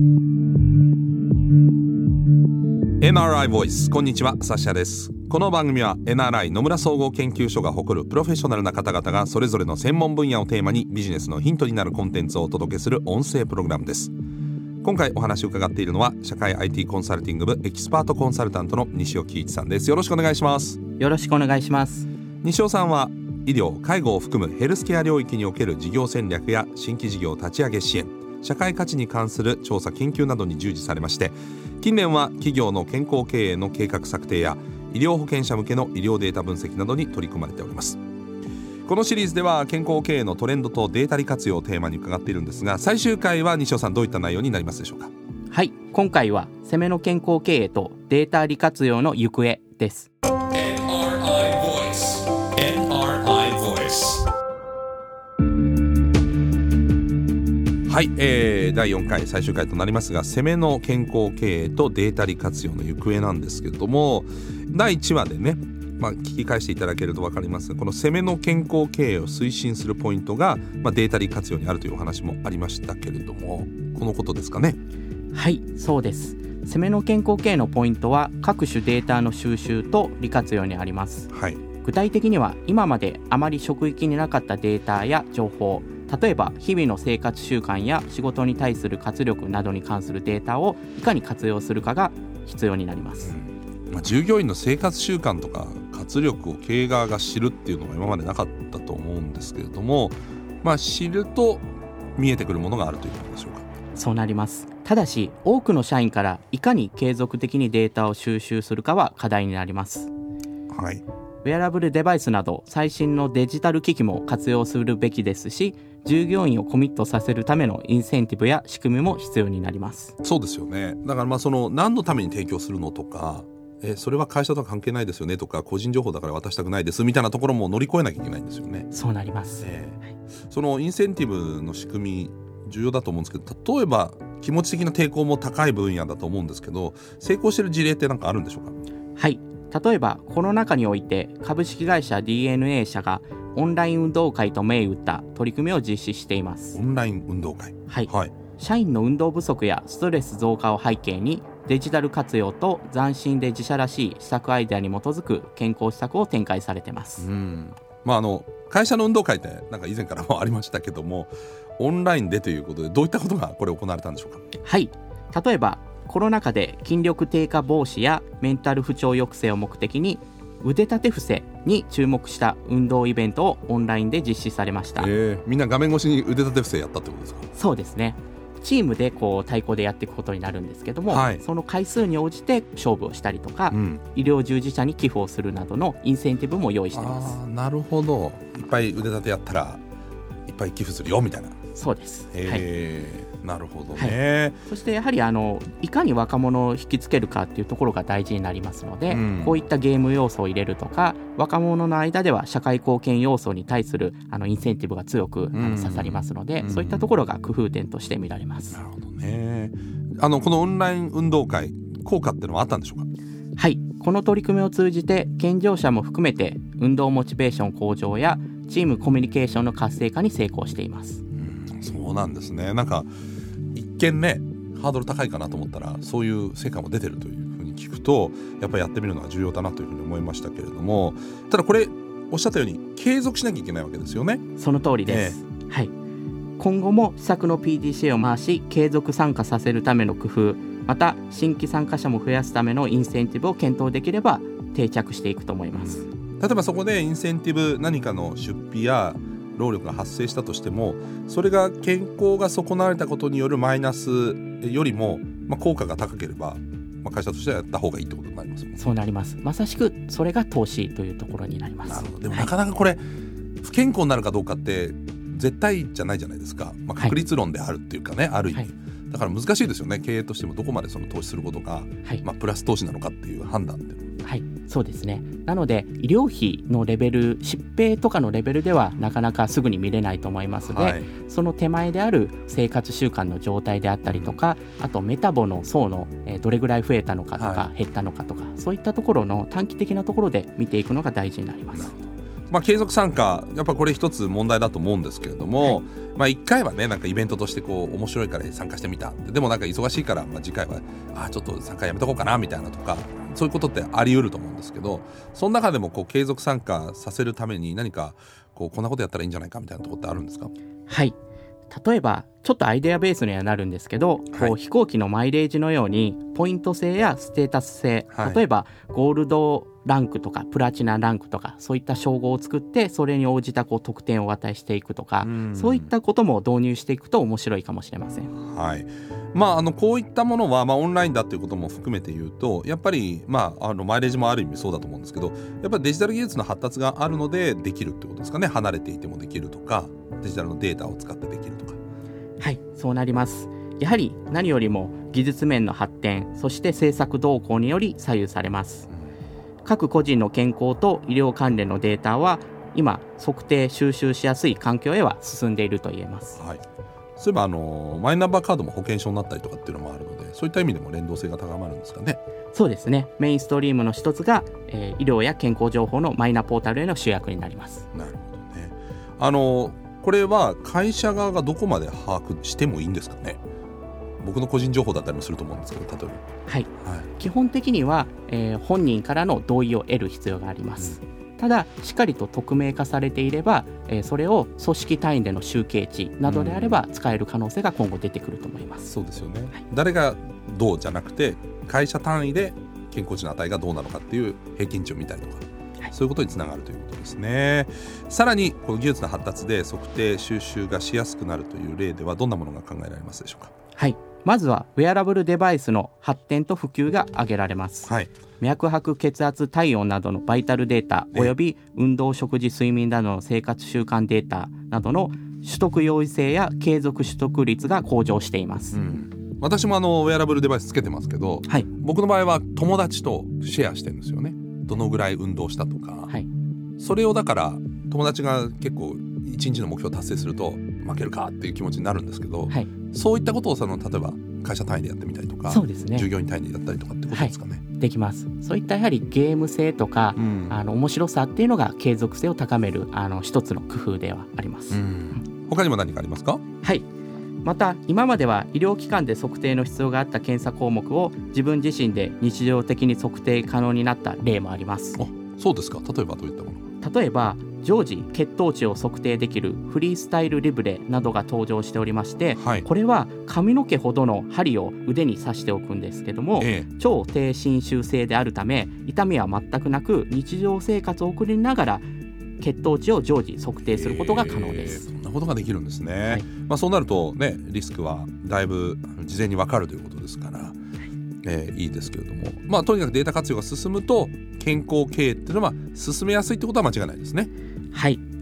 NRI ボイス。こんにちはサッシャです。この番組は NRI 野村総合研究所が誇るプロフェッショナルな方々がそれぞれの専門分野をテーマにビジネスのヒントになるコンテンツをお届けする音声プログラムです。今回お話を伺っているのは社会 IT コンサルティング部エキスパートコンサルタントの西尾喜一さんです。よろしくお願いします。よろしくお願いします。西尾さんは医療介護を含むヘルスケア領域における事業戦略や新規事業立ち上げ支援社会価値に関する調査研究などに従事されまして近年は企業の健康経営の計画策定や医療保険者向けの医療データ分析などに取り組まれております。このシリーズでは健康経営のトレンドとデータ利活用をテーマに伺っているんですが最終回は西尾さんどういった内容になりますでしょうか？はい今回は攻めの健康経営とデータ利活用の行方です。はい、えー、第4回最終回となりますが攻めの健康経営とデータ利活用の行方なんですけれども第1話でねまあ、聞き返していただけると分かりますがこの攻めの健康経営を推進するポイントが、まあ、データ利活用にあるというお話もありましたけれどもこのことですかね。はいそうです。攻めの健康経営のポイントは各種データの収集と利活用にあります。はい。具体的には今まであまり職域になかったデータや情報例えば日々の生活習慣や仕事に対する活力などに関するデータをいかに活用するかが必要になります。まあ、従業員の生活習慣とか活力を経営側が知るっていうのが今までなかったと思うんですけれども、まあ、知ると見えてくるものがあるということでしょうか？そうなります。ただし多くの社員からいかに継続的にデータを収集するかは課題になります。はい、ウェアラブルデバイスなど最新のデジタル機器も活用するべきですし従業員をコミットさせるためのインセンティブや仕組みも必要になります。そうですよね。だからまあその何のために提供するのとかえそれは会社とは関係ないですよねとか個人情報だから渡したくないですみたいなところも乗り越えなきゃいけないんですよね。そうなります、えそのインセンティブの仕組み重要だと思うんですけど例えば気持ち的な抵抗も高い分野だと思うんですけど成功してる事例って何かあるんでしょうか？はい例えばコロナ禍において株式会社 DNA 社がオンライン運動会と銘打った取り組みを実施しています。オンライン運動会？はい。はい。社員の運動不足やストレス増加を背景にデジタル活用と斬新で自社らしい施策アイデアに基づく健康施策を展開されてます。うん。まああの会社の運動会ってなんか以前からもありましたけどもオンラインでということでどういったことがこれ行われたんでしょうか？はい。例えばコロナ禍で筋力低下防止やメンタル不調抑制を目的に腕立て伏せに注目した運動イベントをオンラインで実施されました、えーみんな画面越しに腕立て伏せやったってことですか？そうですね。チームでこう対抗でやっていくことになるんですけども、はい。その回数に応じて勝負をしたりとか、うん。医療従事者に寄付をするなどのインセンティブも用意しています。なるほど。いっぱい腕立てやったらいっぱい寄付するよみたいなそうです、はい、へえ、なるほどね、そしてやはりあのいかに若者を引きつけるかっていうところが大事になりますので、うん。こういったゲーム要素を入れるとか若者の間では社会貢献要素に対するあのインセンティブが強くあうん。の刺さりますので、うん。そういったところが工夫点として見られます。な。るほどね。あのこのオンライン運動会効果っていうのはあったんでしょうか？はい。この取り組みを通じて健常者も含めて運動モチベーション向上やチームコミュニケーションの活性化に成功しています。うんそうなんですねなんか一見ねハードル高いかなと思ったらそういう成果も出てるというふうに聞くとやっぱりやってみるのは重要だなというふうに思いましたけれどもただこれおっしゃったように継続しなきゃいけないわけですよね。その通りです。はい。今後も施策の PDCA を回し継続参加させるための工夫また新規参加者も増やすためのインセンティブを検討できれば定着していくと思います。例えばそこでインセンティブ何かの出費や労力が発生したとしてもそれが健康が損なわれたことによるマイナスよりも、まあ、効果が高ければ、まあ、会社としてはやった方がいいってことになります。そうなります。まさしくそれが投資というところになります。なるほどでもはいなかなかこれ、不健康になるかどうかって絶対じゃないじゃないですか、まあ、はい確率論であるっていうかね、ある意味、はいだから難しいですよね。経営としてもどこまでその投資することが、はい。まあ、プラス投資なのかっていう判断って。いうのははい、そうですね。なので医療費のレベル、疾病とかのレベルではなかなかすぐに見れないと思いますので、はい。その手前である生活習慣の状態であったりとか、あとメタボの層の、えーどれぐらい増えたのかとか、は減ったのかとか、そういったところの短期的なところで見ていくのが大事になります。まあ、継続参加やっぱこれ一つ問題だと思うんですけれども、はい。まあ1回はねなんかイベントとしてこう面白いから参加してみた。でもなんか忙しいから、まあ、次回はあーちょっと参加やめとこうかなみたいなとかそういうことってあり得ると思うんですけどその中でもこう継続参加させるために何かこうこんなことやったらいいんじゃないかみたいなところってあるんですか？はい。例えばちょっとアイデアベースにはなるんですけど、はい。こう飛行機のマイレージのようにポイント制やステータス制、はい。例えばゴールドランクとかプラチナランクとかそういった称号を作ってそれに応じたこう得点を与えしていくとかうん。そういったことも導入していくと面白いかもしれません。はい。まあ、あのこういったものは、まあ、オンラインだということも含めて言うとやっぱり、まあ、あのマイレージもある意味そうだと思うんですけどやっぱりデジタル技術の発達があるのでできるってことですかね。離れていてもできるとかデジタルのデータを使ってできるとか。はいそうなります。やはり何よりも技術面の発展そして政策動向により左右されます各個人の健康と医療関連のデータは今測定収集しやすい環境へは進んでいると言えますはい、そういえばあのマイナンバーカードも保険証になったりとかっていうのもあるのでそういった意味でも連動性が高まるんですかね。そうですねメインストリームの一つが、えー医療や健康情報のマイナポータルへの集約になりますなるほどね。あのこれは会社側がどこまで把握してもいいんですかね。僕の個人情報だったりもすると思うんですけど例えはい。ば。はい。基本的には、えー本人からの同意を得る必要があります、ただしっかりと匿名化されていれば、えーそれを組織単位での集計値などであれば使える可能性が今後出てくると思います、そうですよね、はい。誰がどうじゃなくて会社単位で健康値の値がどうなのかっていう平均値を見たりとか、はい。そういうことにつながるということですね。さらにこの技術の発達で測定収集がしやすくなるという例ではどんなものが考えられますでしょうか？はいまずはウェアラブルデバイスの発展と普及が挙げられます、はい。脈拍血圧体温などのバイタルデータえおよび運動食事睡眠などの生活習慣データなどの取得容易性や継続取得率が向上しています、うん、私もあのウェアラブルデバイスつけてますけどはい。僕の場合は友達とシェアしてるんですよね。どのぐらい運動したとか、はい。それをだから友達が結構一日の目標達成すると負けるかっていう気持ちになるんですけど、はい。そういったことをその例えば会社単位でやってみたりとか、そうですね。従業員単位でやったりとかってことですかね。できます。そういったやはりゲーム性とか、うん。あの面白さっていうのが継続性を高めるあの一つの工夫ではあります、うん。他にも何かありますか？はい。また今までは医療機関で測定の必要があった検査項目を自分自身で日常的に測定可能になった例もあります。あそうですか。例えばどういったもの？例えば常時血糖値を測定できるフリースタイルリブレなどが登場しておりましてはい。これは髪の毛ほどの針を腕に刺しておくんですけどもえ超低侵襲性であるため痛みは全くなく日常生活を送りながら血糖値を常時測定することが可能です。えー。そんなことができるんですね、はい。まあそうなるとねリスクはだいぶ事前に分かるということですから、えーいいですけれども。まあとにかくデータ活用が進むと健康経営っていうのは進めやすいってことは間違いないですね。はい。